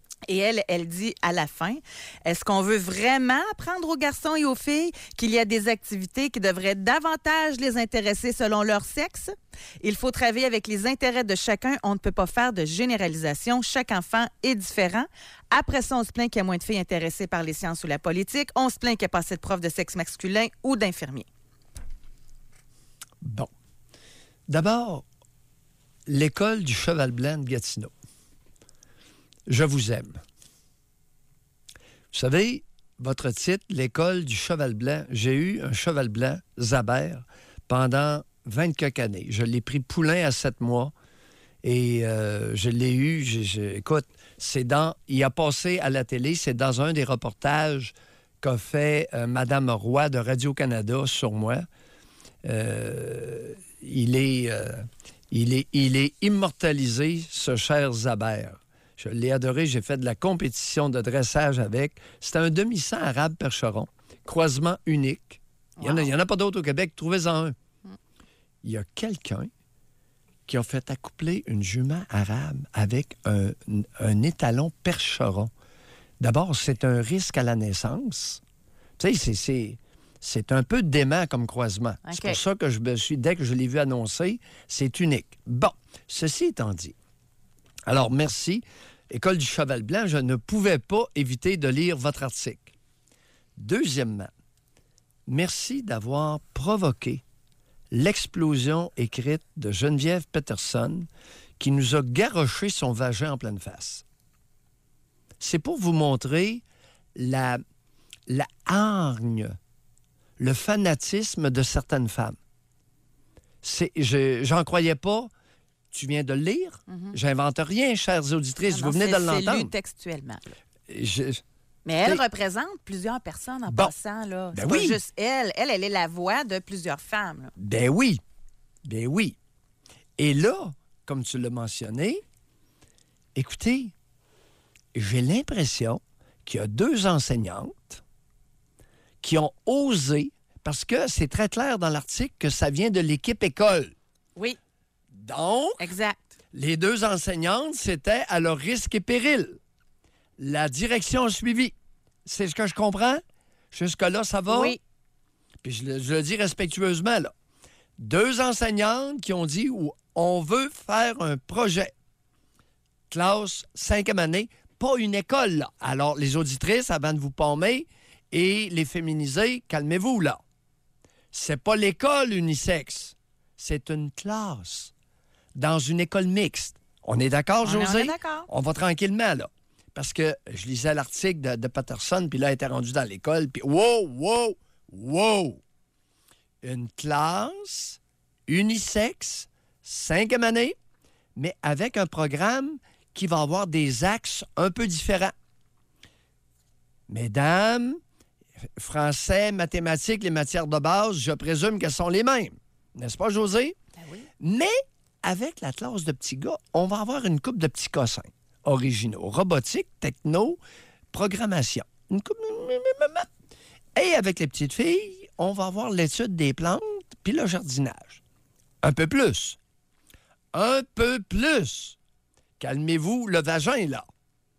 Et elle, elle dit à la fin, est-ce qu'on veut vraiment apprendre aux garçons et aux filles qu'il y a des activités qui devraient davantage les intéresser selon leur sexe? Il faut travailler avec les intérêts de chacun. On ne peut pas faire de généralisation. Chaque enfant est différent. Après ça, on se plaint qu'il y a moins de filles intéressées par les sciences ou la politique. On se plaint qu'il n'y a pas assez de profs de sexe masculin ou d'infirmiers. Bon. D'abord, l'école du Cheval Blanc de Gatineau. Je vous aime. Vous savez, votre titre, l'école du Cheval Blanc, j'ai eu un Cheval Blanc, Zaber, pendant 24 années. Je l'ai pris poulain à 7 mois et euh, je l'ai eu. j'ai- écoute, c'est dans. Il a passé à la télé, c'est dans un des reportages qu'a fait euh, Madame Roy de Radio-Canada sur moi. Euh, il, est, il, est, il est immortalisé, ce cher Zaber. Je l'ai adoré. J'ai fait de la compétition de dressage avec. C'était un demi-sang arabe percheron. Croisement unique. Il n'y en, a- en pas d'autres au Québec. Trouvez-en un. Il y a quelqu'un qui a fait accoupler une jument arabe avec un, un étalon percheron. D'abord, c'est un risque à la naissance. Tu sais, c'est- un peu dément comme croisement. C'est pour ça que je me suis, dès que je l'ai vu annoncer, c'est unique. Bon, ceci étant dit, alors merci. École du Cheval Blanc, je ne pouvais pas éviter de lire votre article. Deuxièmement, merci d'avoir provoqué l'explosion écrite de Geneviève Peterson qui nous a garoché son vagin en pleine face. C'est pour vous montrer la, la hargne, le fanatisme de certaines femmes. J'en croyais pas. Tu viens de le lire. J'invente rien, chères auditrices. Mhm. Non, vous venez de C'est lu l'entendre. textuellement. Je- Mais elle représente plusieurs personnes en Bon. passant. Là. Ben C'est pas oui. juste elle. Elle, elle est la voix de plusieurs femmes. là. Ben oui. Ben oui. Et là, comme tu l'as mentionné, écoutez, j'ai l'impression qu'il y a deux enseignantes qui ont osé, parce que c'est très clair dans l'article que ça vient de l'équipe école. Oui, Donc, exact. les deux enseignantes, c'était à leur risque et péril. La direction a suivi. C'est ce que je comprends? Jusque-là, ça va? Oui. Puis je le, je le dis respectueusement, là. Deux enseignantes qui ont dit, on veut faire un projet. Classe cinquième année, pas une école, là. Alors, les auditrices, avant de vous palmer et les féminiser, calmez-vous, là. C'est pas l'école unisexe, c'est une classe dans une école mixte. On est d'accord, est- on José? est d'accord. On va tranquillement, là. Parce que je lisais l'article de, de Patterson, puis là, elle était rendu dans l'école, puis wow, wow, wow! Une classe unisexe, cinquième année, mais avec un programme qui va avoir des axes un peu différents. Mesdames, français, mathématiques, les matières de base, je présume qu'elles sont les mêmes. N'est-ce pas, José? Mais avec la classe de petits gars, on va avoir une coupe de petits cossins originaux. Robotique, techno, programmation. Une coupe... Et avec les petites filles, on va avoir l'étude des plantes puis le jardinage. Un peu plus. Un peu plus. Calmez-vous le vagin, là.